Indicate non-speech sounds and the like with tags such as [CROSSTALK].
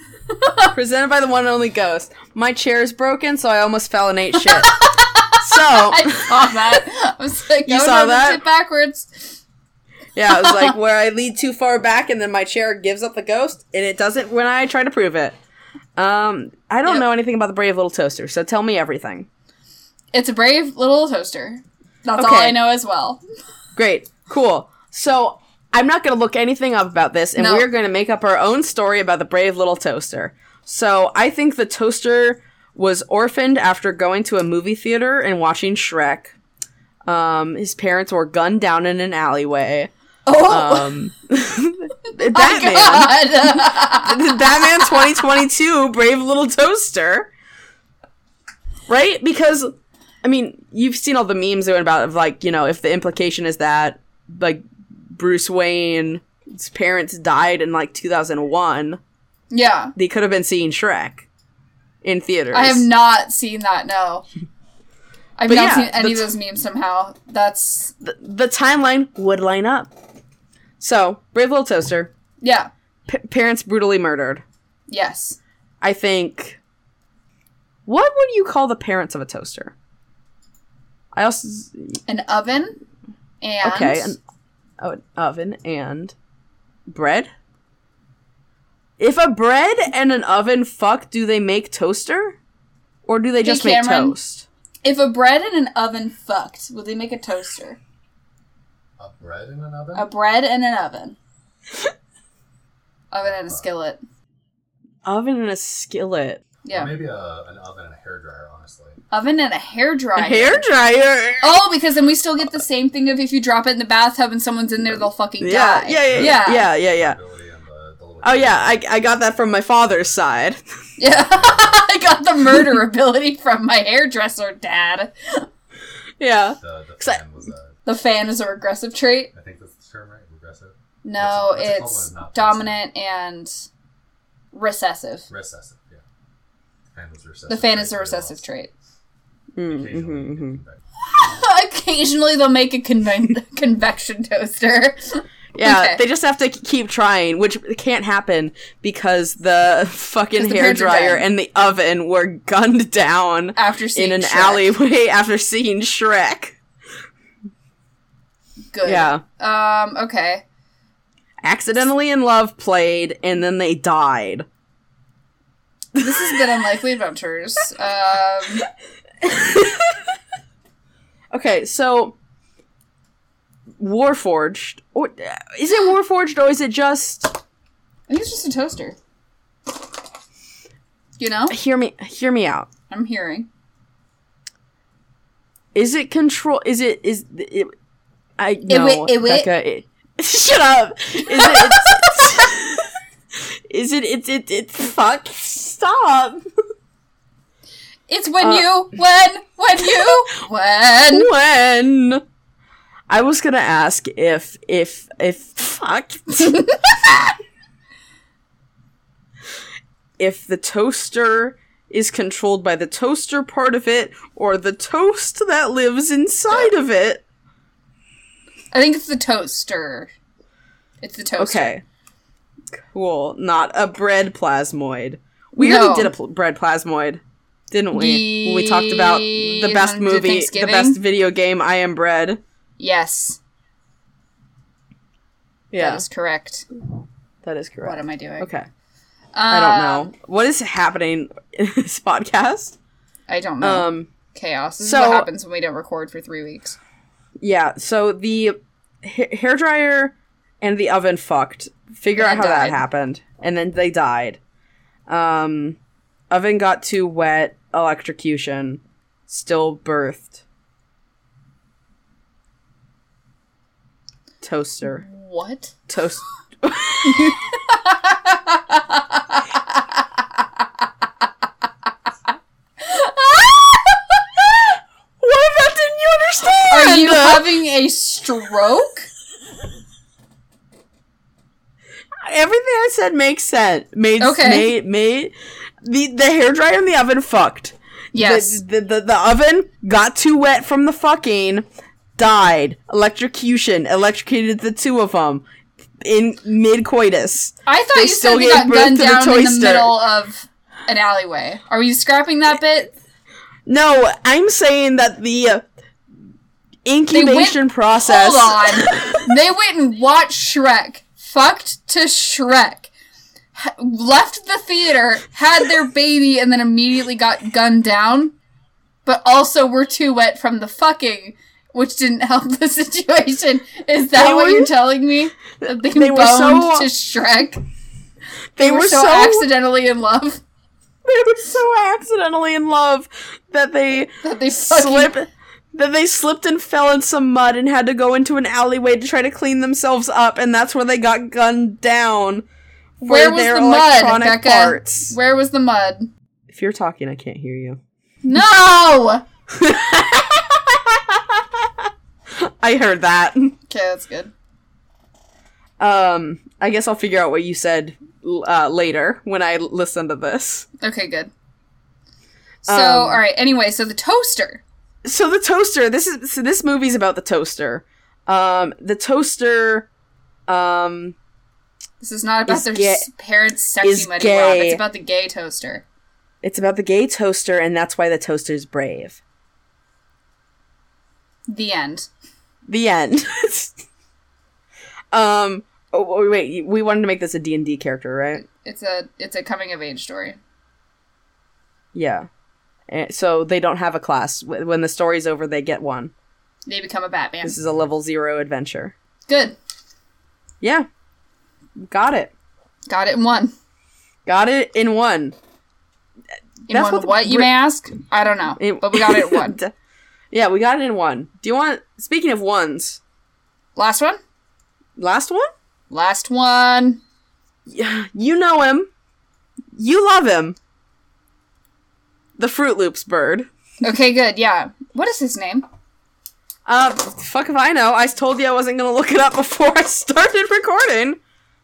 [LAUGHS] presented by the one and only ghost. My chair is broken, so I almost fell and ate [LAUGHS] shit. so I saw that. I was like, You oh, saw no, that's that? it backwards. yeah, it was like where I lead too far back, and then my chair gives up the ghost, and it doesn't when I try to prove it. Um, I don't Yep. know anything about the brave little toaster, so tell me everything. It's a brave little toaster. That's all Okay. I know as well. Great. Cool. So I'm not going to look anything up about this, and No. we're going to make up our own story about the brave little toaster. So I think the toaster was orphaned after going to a movie theater and watching Shrek. Um, his parents were gunned down in an alleyway. Oh, Um, [LAUGHS] Batman, God. [LAUGHS] Batman 2022, brave little toaster, right? Because I mean, you've seen all the memes that went about of like, you know, if the implication is that like Bruce Wayne's parents died in like 2001, yeah. they could have been seeing Shrek in theaters. I have not seen [LAUGHS] that. No, I've But not yeah, seen any of that's- those memes. Somehow, that's the, the timeline would line up. So, brave little toaster, yeah, p- parents brutally murdered. yes, I think. What would you call the parents of a toaster? I also an oven and okay an, oh, an oven and bread. If a bread and an oven fuck, do they make toaster, or do they just make Cameron. toast? if a bread and an oven fucked, would they make a toaster? A bread in an oven? A bread and an oven, oven and a skillet. Oven and a skillet. Yeah. Or maybe a, an oven and a hairdryer, honestly. Oven and a hair A dryer. hair dryer. Oh, because then we still get the same thing of if you drop it in the bathtub and someone's in there, they'll fucking Yeah, die. yeah, yeah, yeah, yeah, yeah, yeah. Ability and the, the little Oh yeah, I, I got that from my father's side. [LAUGHS] Yeah. [LAUGHS] I got the murder ability from my hairdresser dad. yeah, The, the Cause I- fan was a, The fan is a regressive trait. I think that's the term, right? Regressive? No, That's- that's a it's problem, not- dominant and recessive. Recessive, yeah. The fan was a recessive. The fan trait is a for recessive loss. trait. [LAUGHS] mm, Occasionally mhm, you mhm. can back- Occasionally they'll make a conve- [LAUGHS] convection toaster. [LAUGHS] yeah. Okay. They just have to keep trying, which can't happen because the [LAUGHS] fucking 'Cause the hair parents are dryer dead. and the oven were gunned down After seeing in an Shrek. alleyway [LAUGHS] after seeing Shrek. Good. Yeah, Um. Okay. accidentally in love played, and then they died. This has been unlikely adventures. Um. Okay, so Warforged, or is it Warforged, or is it just? I think it's just a toaster. You know, Hear me, hear me out. I'm hearing. Is it control? Is it is it? I It no, wi- it wi- Becca. It, [LAUGHS] shut up. Is it? It's, [LAUGHS] is it? It's it, it. Fuck. [LAUGHS] Stop. It's when Uh, you, when, [LAUGHS] when you, when. When? I was gonna ask if if if [LAUGHS] fuck. if the toaster is controlled by the toaster part of it or the toast that lives inside of it. I think it's the toaster. It's the toaster. Okay. Cool. Not a bread plasmoid. We No. already did a pl- bread plasmoid, didn't we? When we talked about the Yes, best on the movie, the Thanksgiving. best video game, I Am Bread. Yes. Yeah, That is correct. that is correct. What am I doing? Okay. Um, I don't know. What is happening in this podcast? I don't know. Um Chaos. This so- is what happens when we don't record for three weeks. yeah, so the ha- hairdryer and the oven fucked. Figure out And how that died. happened. And then they died. Um oven got too wet, electrocution, still birthed. Toaster. What? Toast What about didn't you understand? Are you having a stroke? [LAUGHS] Everything I said makes sense. Made Okay. made made the the hairdryer and the oven fucked. Yes. The, the, the, the oven got too wet from the fucking, died. Electrocution electrocuted the two of them in mid coitus. I thought They you still said we gave got birth gunned to the down in the toaster. middle of an alleyway. Are you scrapping that bit? No, I'm saying that the uh, incubation process. Hold on. they went and watched Shrek. Fucked to Shrek. ha- Left the theater, had their baby, and then immediately got gunned down. But also were too wet from the fucking, which didn't [LAUGHS] help the situation. Is that They what were- you're telling me? That they, They were boned so- to Shrek. [LAUGHS] They, They were, so, accidentally in love [LAUGHS] They were so accidentally in love that they that they fucking slip. That they slipped and fell in some mud and had to go into an alleyway to try to clean themselves up, and that's where they got gunned down. for Where was their the mud, electronic Becca? parts. Where was [LAUGHS] the mud? If you're talking, I can't hear you. No. I heard that. Okay, that's good. Um, I guess I'll figure out what you said l- uh, later when I l- listen to this. Okay, good. So, Um, all right. Anyway, so the toaster. So the toaster. This is so this movie's about the toaster. Um, the toaster. Um, This is not about is their ga- s- parents' sexy is money lab. gay. It's about the gay toaster. it's about the gay toaster, and that's why the toaster's brave. The end. The end. [LAUGHS] um. Oh, oh, wait. We wanted to make this a D and D character, right? It's a it's a coming of age story. Yeah. And so they don't have a class. Wh- When the story's over, they get one. They become a Batman. This is a level zero adventure. Good. Yeah. Got it. Got it in one. Got it in one. In That's one what what, the you Brit- may ask? I don't know. It- but we got it [LAUGHS] at one. yeah, we got it in one. Do you want? Speaking of ones, Last one? last one. Last one. Yeah, you know him. You love him. The Fruit Loops bird. Okay, good. Yeah. What is his name? Uh, fuck if I know. I told you I wasn't gonna look it up before I started recording.